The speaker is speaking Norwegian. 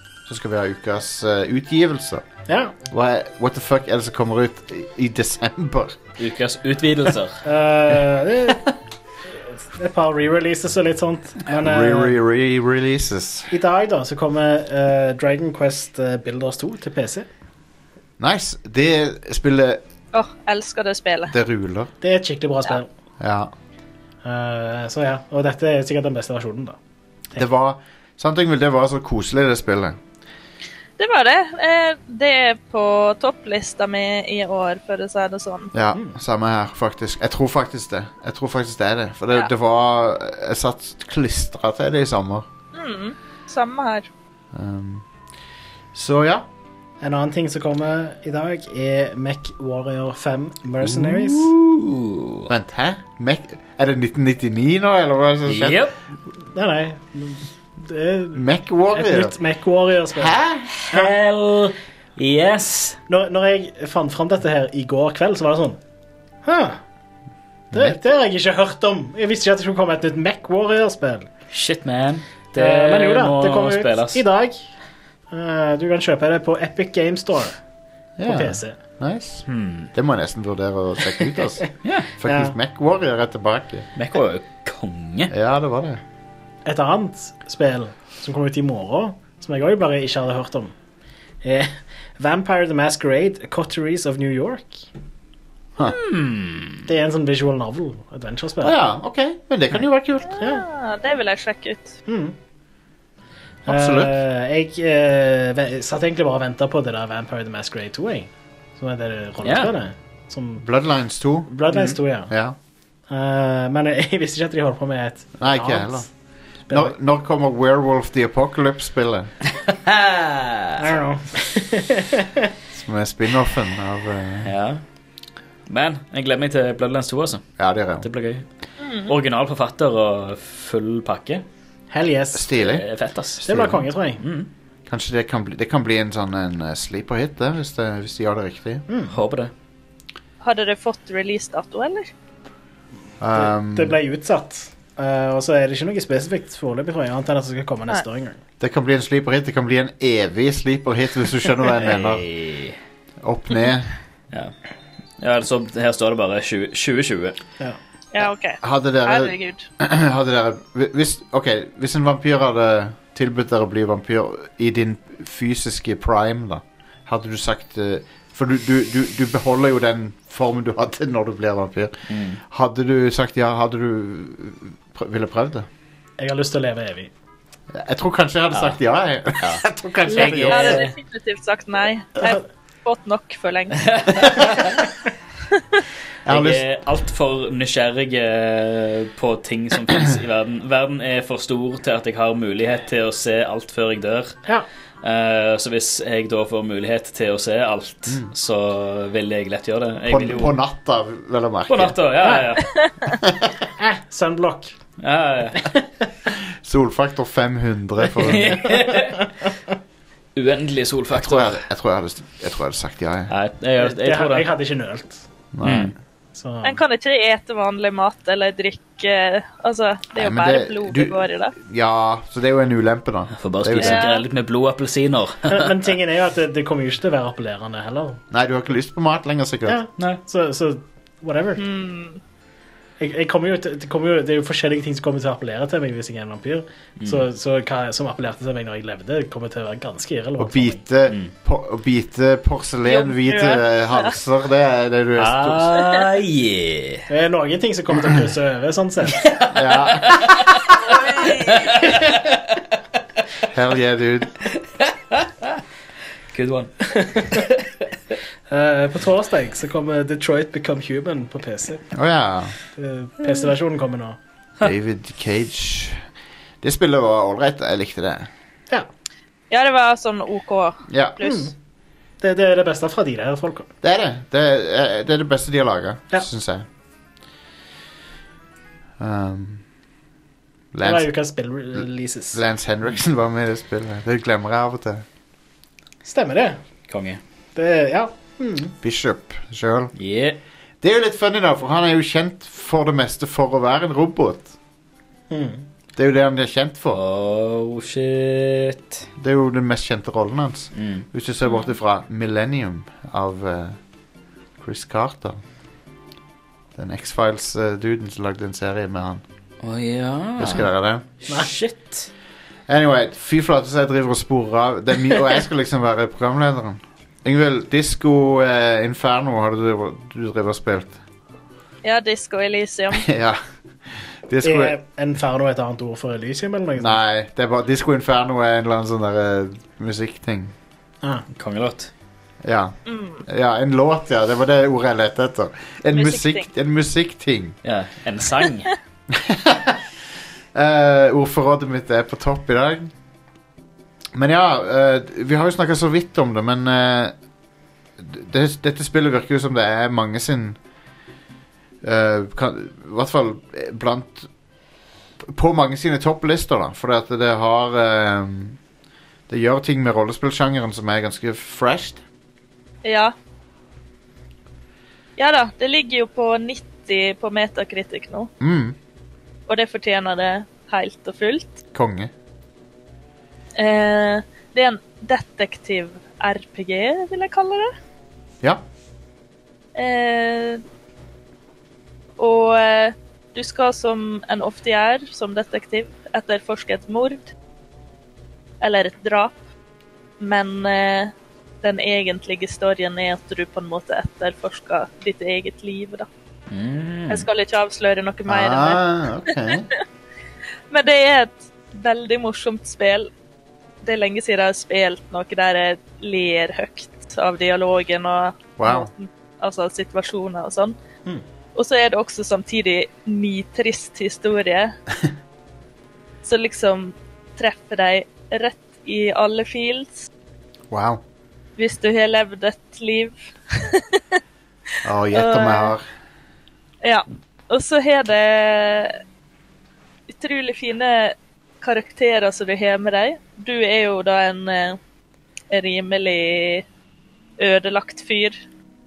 så skal vi ha ukas eh, utgivelser. Ja. Hva er, what the fuck er det som kommer ut i, i desember? Ukas utvidelser. eh, det det er et par re-releases og litt sånt. Men eh, Re-re-re-releases. i dag da, så kommer eh, Dragon Quest eh, Builders 2 til PC. Nice. Det spillet Åh, elsker det spillet. Det ruler. Det er et skikkelig bra spill. Ja. Eh, så ja, Og dette er sikkert den beste versjonen, da. Det var Sant Yngvild, det var så koselig, det spillet. Det var det. Eh, Det er på topplista mi i år, for å si det sånn. Ja, samme her, faktisk. Jeg tror faktisk det. Jeg tror faktisk det er det. For det, Ja. det var eh, Jeg satt klistra til det i sommer. Samme her. Um, så ja. En annen ting som kommer i dag, er Mech Warrior 5 Mercenaries. Vent, hæ? Mac er det 1999 nå, eller hva er det som skjer? Yep. Nei, nei. Det er Mac et Warrior? nytt Mech Warrior-spill. Hell yes. Når, når jeg fant fram dette her i går kveld, så var det sånn Hæ? Det, det har jeg ikke hørt om. Jeg visste ikke at det skulle komme et nytt Mac Warrior-spill. Shit, man. Det Eh, Men jo da, må det kommer ut spilles. i dag. Eh, Du kan kjøpe det på Epic Game Store på Ja, PC. Nice. Det må jeg nesten vurdere å sjekke ut, altså. Ja. Faktisk, Ja. Mac Warrior er tilbake. Mekko er jo konge. Ja, det var det. Et annet spill som kommer ut i morgen, som jeg òg bare ikke hadde hørt om, er Vampire the Masquerade Cotteries of New York. Huh. Det er en sånn visual novel adventure-spill. Hmm. Å ja, OK. Men det kan jo være kult. Ja, Ah, det vil jeg sjekke ut. Absolutt. Eh, jeg eh, ve- satt egentlig bare og venta på det der Vampire the Masquerade 2, jeg. Som er det rollespillet. Som Bloodlines 2. Bloodlines 2, ja. Ja. Eh, men jeg, jeg visste ikke at de holdt på med et Nei, ikke jeg heller. Når, når kommer Werewolf the Apocalypse-spillet? I don't know. Som er spin-offen av eh, Ja. Men jeg gleder meg til Bloodlands 2, altså. Ja, det er det. Det blir gøy. Original forfatter og full pakke. Hell yes. Stilig. Det er fett, ass. Det blir konge, tror jeg. Kanskje det kan bli, det kan bli en sånn en eh, sleeper hit, det, hvis, det, hvis de gjør det riktig. Håper det. Har dere fått release-dato, eller? Um, Det Mm. det, ble utsatt. Eh, og så er det ikke noe spesifikt foreløpig, tror jeg, annet enn at det skal komme neste år en gang. kan bli en sleeper hit. Det kan bli en evig sleeper hit, hvis du skjønner hva jeg mener. Hey. Opp ned. Ja, altså, her står det bare 20 2020. Ja, OK. Hadde dere, Herregud. hadde dere hvis, Ok, hvis en vampyr hadde tilbudt dere å bli vampyr i din fysiske prime, da, hadde du sagt eh, For du, du, du, du beholder jo den formen du hadde når du blir vampyr. Mm. Hadde du sagt ja, hadde du pr ville prøvd det? Jeg har lyst til å leve evig. Jeg tror kanskje jeg hadde sagt ja. Jeg, jeg tror kanskje jeg hadde Jeg gjort hadde det. definitivt sagt nei. Jeg har fått nok for lenge. Jeg har Jeg lyst er altfor nysgjerrig eh, på ting som finnes i verden. Verden er for stor til at jeg har mulighet til å se alt før jeg dør. Ja. Eh, så hvis jeg da får mulighet til å se alt, så vil jeg lett gjøre det. Jeg På, vil jo... på natta, vel å merke. På natta, ja, ja, ja. Sunblock. ja, ja, ja. Solfaktor 500. For, jeg, tror Uendelig jeg, solfaktor. jeg, tror jeg, hadde, jeg tror jeg hadde sagt ja. Jeg. Nei, jeg, jeg, Det tror det. ha- jeg hadde ikke nølt. Nei. Mm. Så En kan ikke ete vanlig mat eller drikke Altså, det er jo Nei, men bare det- blod du- det går i det. Ja, så det er jo en ulempe, da. Får bare Det er jo spise det. Ja. grellet med blodappelsiner. men, men tingen er jo at det, det kommer jo ikke til å være appellerende heller. Nei, du har ikke lyst på mat lenger, Ja, sikkert. Nei. så, så whatever. Jeg, jeg kommer jo, til- det, kommer jo, det er jo forskjellige ting som kommer til å appellere til meg hvis jeg er en vampyr. Mm. Så, så hva som appellerte til meg når jeg levde, kommer til å være ganske Å irrelevant. for meg. bite, Mm. po å bite porselenhvite Jomfrue. halser, det er det du er stort Ah, yeah. Det er noen ting som kommer til å krysse over, sånn sett. Ah. ja. Hell yeah, dude. Good one. Eh, på torsdag så kommer Detroit Become Human på PC. Å ja. Eh, PC-versjonen kommer nå. Mm. David Cage. Det spillet var ålreit. Jeg likte det. Ja, det var sånn OK Ja, pluss. Mm. Det, det er det beste fra de der folka. det er det. Det er det, er det beste de har laga, Ja. syns jeg. Um, Det var Lance, ukas spillreleases. Lance Henriksen var med i det spillet. Det glemmer jeg av og til. Stemmer det. Konge. Det er, ja. Mm. Bishop sjøl. Yeah. Det er jo litt funny, da, for han er jo kjent for det meste for å være en robot. Mm. Det er jo det han er kjent for. Oh, shit. Det er jo den mest kjente rollen hans. Mm. Hvis du ser bort fra Millennium av eh, Chris Carter. Den X-Files-duden som lagde en serie med han. Å ja. Husker dere det? Oh, Shit. Anyway, fy flate så jeg driver og sporer av. Det er mye, og jeg skal liksom være programlederen. Yngvild, Disko eh, Inferno har du driver, du driver og spilt. Ja, Disco Elysium. ja. Disco, Er Inferno et annet ord for Elysium? eller noe sånt? nei, det er bare, Disco Inferno er en eller annen sånn der eh, musikkting. Ah. Kongelåt. Ja. ja, en låt, ja. Det var det ordet jeg lette etter. En Musikkting. musikk- en musikkting. Ja. En sang. Eh, ordforrådet mitt er på topp i dag. Men ja, eh, vi har jo snakka så vidt om det, men eh, det, dette spillet virker jo som det er mange sin eh, kan, I hvert fall blant På mange sine topplister, da. Fordi at det har eh, Det gjør ting med rollespillsjangeren som er ganske fresh. Ja. Ja da, det ligger jo på 90 på Metacritic nå, Mm, og det fortjener det helt og fullt. konge. Eh, det er en detektiv-RPG, vil jeg kalle det. Ja. Eh, og eh, du skal, som en ofte gjør som detektiv, etterforske et mord. Eller et drap. Men eh, den egentlige storyen er at du på en måte etterforsker ditt eget liv, da. Mm. Jeg skal ikke avsløre noe mer enn det. Ah, ok. Men det er et veldig morsomt spill. Det er lenge siden jeg har spilt noe der jeg ler høyt av dialogen og Wow. måten, altså situasjoner og sånn. Mm. Og så er det også samtidig nitrist historie. så liksom treffer deg rett i alle fields Wow. hvis du har levd et liv. Å, gjett om jeg har Ja. Og så har det utrolig fine karakterer som du har med deg. Du er jo da en eh, rimelig ødelagt fyr.